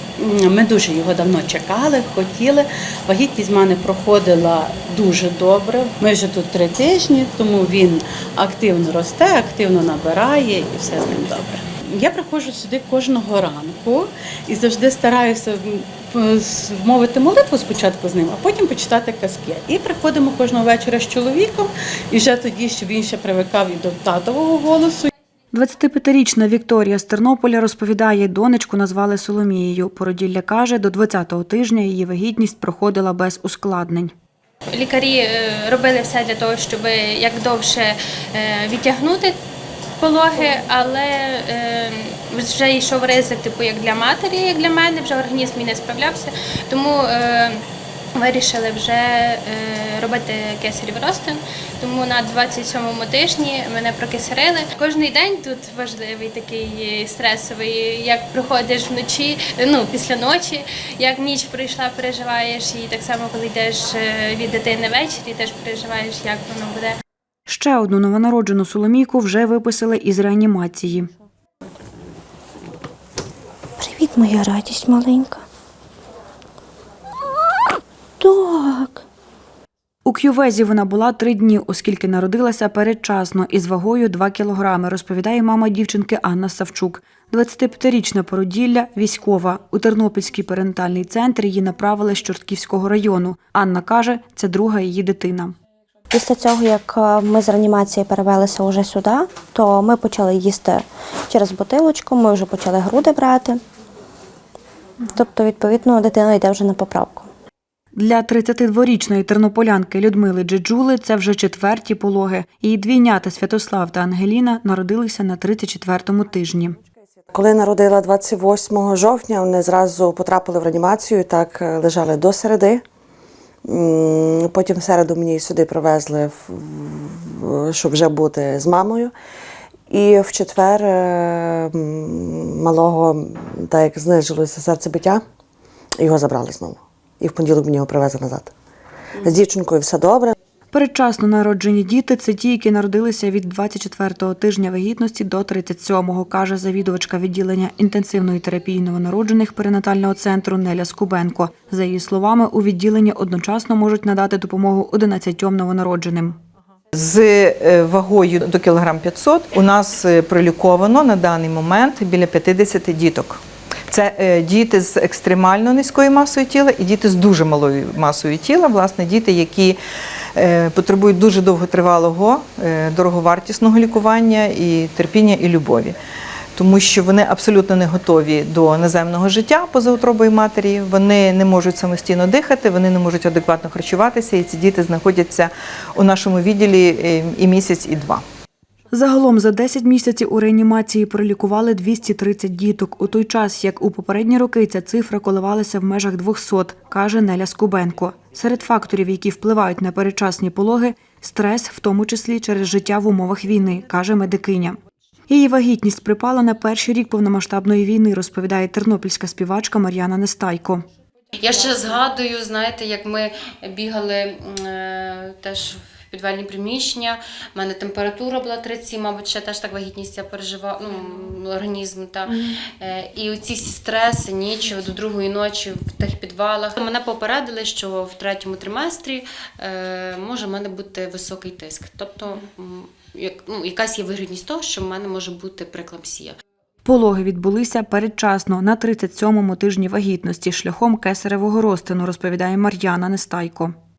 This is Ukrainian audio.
Ми дуже його давно чекали, хотіли. Вагітність в мене проходила дуже добре. Ми вже тут три тижні, тому він активно росте, активно набирає і все з ним добре. Я приходжу сюди кожного ранку і завжди стараюся м, п- с- вмовити молитву спочатку з ним, а потім почитати казки. І приходимо кожного вечора з чоловіком, і вже тоді, щоб він ще привикав і до татового голосу, 25-річна Вікторія з Тернополя розповідає, донечку назвали Соломією. Породілля каже, до 20-го тижня її вагітність проходила без ускладнень. Лікарі е, робили все для того, щоб як довше е, відтягнути пологи, але е, вже йшов ризик, типу, як для матері, як для мене, вже організм мій не справлявся. Тому вирішили вже е, робити кесарів розтин. Тому на 27-му тижні мене прокисарили. Кожний день тут важливий такий стресовий, як проходиш вночі, ну після ночі, як ніч пройшла, переживаєш, і так само, коли йдеш е, від дитини ввечері, теж переживаєш, як воно буде. Ще одну новонароджену Соломійку вже виписали із реанімації. Привіт, моя радість маленька. Так. У кювезі вона була три дні, оскільки народилася передчасно із вагою 2 кілограми, розповідає мама дівчинки Анна Савчук. 25-річна породілля військова. У Тернопільський перинатальний центр її направили з Чортківського району. Анна каже, це друга її дитина. Після цього, як е, ми з реанімації перевелися уже сюди, то ми почали їсти через бутилочку, ми вже почали груди брати. Тобто, відповідно, дитина йде вже на поправку. Для 32-річної тернополянки Людмили Джеджули це вже четверті пологи. Її двійнята Святослав та Ангеліна народилися на 34-му тижні. Коли народила 28 жовтня, вони зразу потрапили в реанімацію, так е, лежали до середи. Потім в середу мені сюди привезли, щоб вже бути з мамою. І в четвер е, малого, так як знижилося серцебиття, його забрали знову. І в понеділок мені його привезли назад. З дівчинкою все добре. Передчасно народжені діти це ті, які народилися від 24-го тижня вагітності до 37-го, каже завідувачка відділення інтенсивної терапії новонароджених перинатального центру Неля Скубенко. За її словами, у відділенні одночасно можуть надати допомогу 11 новонародженим. З е, вагою до кілограм 500 у нас е, проліковано на даний момент біля 50 діток. Це е, діти з екстремально низькою масою тіла і діти з дуже малою масою тіла, власне, діти, які е, потребують дуже довготривалого, е, дороговартісного лікування і терпіння і любові. Тому що вони абсолютно не готові до наземного життя поза утробою матері, вони не можуть самостійно дихати, вони не можуть адекватно харчуватися, і ці діти знаходяться у нашому відділі і місяць, і два. Загалом за 10 місяців у реанімації пролікували 230 діток. У той час, як у попередні роки, ця цифра коливалася в межах 200, каже Неля Скубенко. Серед факторів, які впливають на передчасні пологи, стрес, в тому числі через життя в умовах війни, каже медикиня. Її вагітність припала на перший рік повномасштабної війни, розповідає тернопільська співачка Мар'яна Нестайко. Я ще згадую, знаєте, як ми бігали е, теж в підвальні приміщення. У мене температура була 37, мабуть, ще теж так вагітність я переживала, ну, організм. Та. Е, І оці всі стреси, ніч до другої ночі в тих підвалах. Мене попередили, що в третьому триместрі е, може в мене бути високий тиск. Тобто, як, ну, якась є вигідність того, що в мене може бути прекламсія. Пологи відбулися передчасно на 37-му тижні вагітності шляхом кесаревого розтину, розповідає Мар'яна Нестайко.